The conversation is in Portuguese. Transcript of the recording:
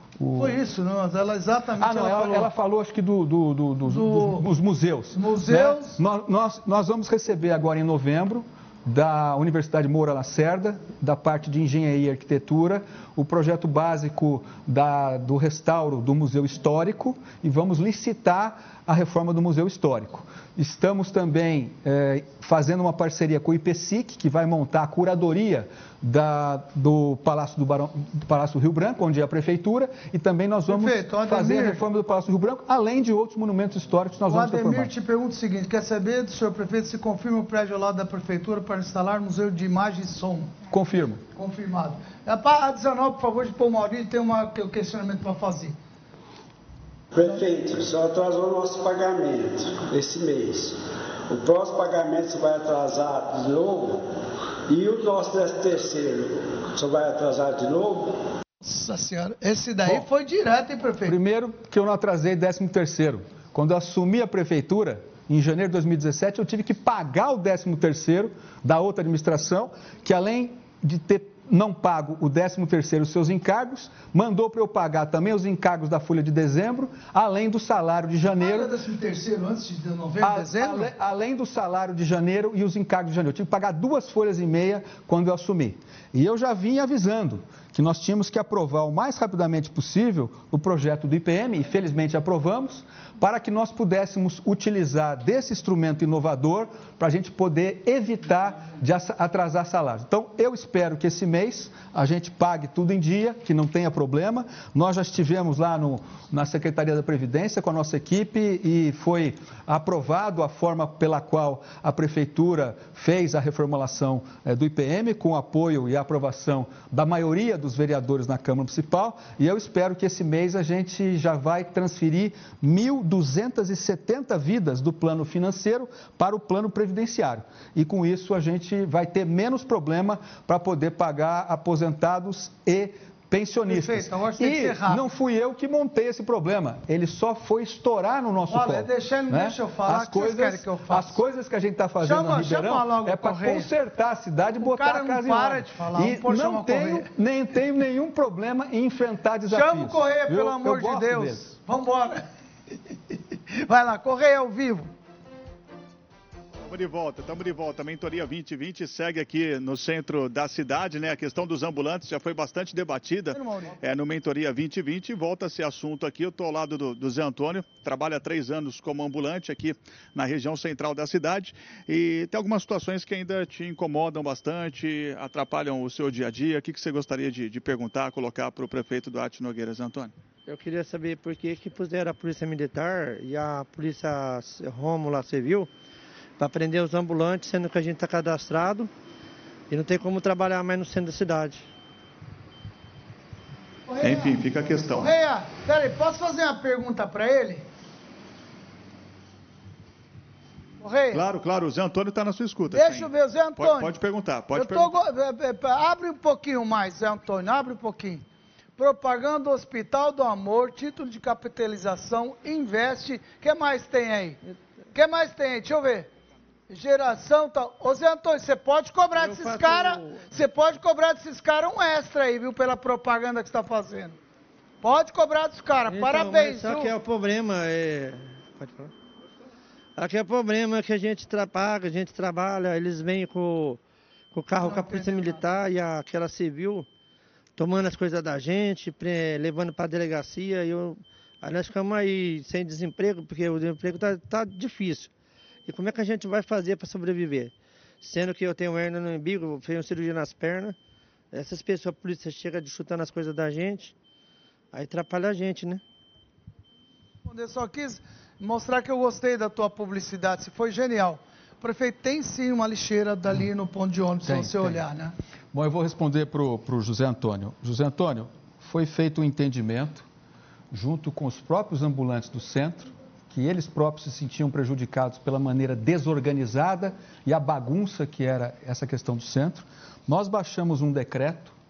o... Foi isso, não? Ela exatamente. Ah, não, ela, ela, falou... ela falou, acho que do, do, do, dos, do... dos museus. Museus. Né? Nós, nós, nós vamos receber agora em novembro da Universidade Moura Lacerda, da parte de Engenharia e Arquitetura, o projeto básico da, do restauro do Museu Histórico e vamos licitar a reforma do Museu Histórico. Estamos também é, fazendo uma parceria com o IPSIC, que vai montar a curadoria da, do, Palácio do, Barão, do Palácio Rio Branco, onde é a prefeitura, e também nós vamos Perfeito, fazer a reforma do Palácio Rio Branco, além de outros monumentos históricos que nós o vamos Ademir reformar. te pergunta o seguinte, quer saber do senhor prefeito se confirma o prédio ao lado da prefeitura para instalar museu de imagem e som? Confirmo. Confirmado. A 19, por favor, de Paulo Maurício, tem uma, um questionamento para fazer. Prefeito, o senhor atrasou o nosso pagamento esse mês. O próximo pagamento você vai atrasar de novo? E o nosso terceiro, o senhor vai atrasar de novo? Nossa senhora, esse daí Bom, foi direto, hein, prefeito? Primeiro que eu não atrasei 13 terceiro. Quando eu assumi a prefeitura, em janeiro de 2017, eu tive que pagar o 13 terceiro da outra administração, que além de ter não pago o 13 terceiro os seus encargos, mandou para eu pagar também os encargos da folha de dezembro, além do salário de janeiro. Paga 13 terceiro antes de novembro, a, dezembro? Ale, além do salário de janeiro e os encargos de janeiro. Eu tive que pagar duas folhas e meia quando eu assumi. E eu já vim avisando que nós tínhamos que aprovar o mais rapidamente possível o projeto do IPM, e felizmente aprovamos, para que nós pudéssemos utilizar desse instrumento inovador para a gente poder evitar de atrasar salários. Então, eu espero que esse mês a gente pague tudo em dia, que não tenha problema. Nós já estivemos lá no, na Secretaria da Previdência com a nossa equipe e foi aprovado a forma pela qual a Prefeitura fez a reformulação é, do IPM, com o apoio e a aprovação da maioria dos vereadores na Câmara Municipal. E eu espero que esse mês a gente já vai transferir 1.270 vidas do plano financeiro para o plano previdenciário. E com isso a gente vai ter menos problema para poder pagar aposentados e pensionistas. Perfeito, então agora tem e que ser rápido. não fui eu que montei esse problema. Ele só foi estourar no nosso Olha, colo. Deixa, né? deixa eu falar as coisas, que eu faço. As coisas que a gente está fazendo chama, no Ribeirão é para consertar a cidade e botar a casa em ordem. De falar, e não tenho, nem tenho nenhum problema em enfrentar desafios. Chama o Correia, pelo amor de Deus. Vamos embora. Vai lá, Correia ao vivo. Estamos de volta, estamos de volta. A mentoria 2020 segue aqui no centro da cidade, né? A questão dos ambulantes já foi bastante debatida é, no Mentoria 2020 e volta esse assunto aqui. Eu estou ao lado do, do Zé Antônio, trabalha há três anos como ambulante aqui na região central da cidade e tem algumas situações que ainda te incomodam bastante, atrapalham o seu dia a dia. O que, que você gostaria de, de perguntar, colocar para o prefeito Duarte Nogueira, Zé Antônio? Eu queria saber por que, que puseram a Polícia Militar e a Polícia Rômula Civil para prender os ambulantes, sendo que a gente está cadastrado e não tem como trabalhar mais no centro da cidade. Correia, Enfim, fica a questão. Correia, peraí, posso fazer uma pergunta para ele? Correia. Claro, claro, o Zé Antônio está na sua escuta. Deixa eu ver, o Zé Antônio. Pode, pode perguntar, pode eu perguntar. Tô, é, é, abre um pouquinho mais, Zé Antônio, abre um pouquinho. Propaganda Hospital do Amor, título de capitalização, investe. O que mais tem aí? O que mais tem aí? Deixa eu ver. Geração tal. Ô Zé Antônio, você pode cobrar eu desses caras. Você pode cobrar desses caras um extra aí, viu, pela propaganda que você está fazendo. Pode cobrar dos caras. Então, Parabéns, Só viu? que é o problema, é. Pode falar? Aqui é o problema que a gente paga, a gente trabalha, eles vêm com, com o carro com a polícia militar e a, aquela civil tomando as coisas da gente, levando para a delegacia. Eu, aí nós ficamos aí sem desemprego, porque o desemprego está tá difícil. E como é que a gente vai fazer para sobreviver? Sendo que eu tenho hernia no umbigo, fiz uma cirurgia nas pernas, essas pessoas, a polícia chega chutando as coisas da gente, aí atrapalha a gente, né? Eu só quis mostrar que eu gostei da tua publicidade, se foi genial. Prefeito tem sim uma lixeira dali no ponto de ônibus, tem, se você tem. olhar, né? Bom, eu vou responder para o José Antônio. José Antônio, foi feito um entendimento junto com os próprios ambulantes do centro, que eles próprios se sentiam prejudicados pela maneira desorganizada e a bagunça que era essa questão do centro. Nós baixamos um decreto,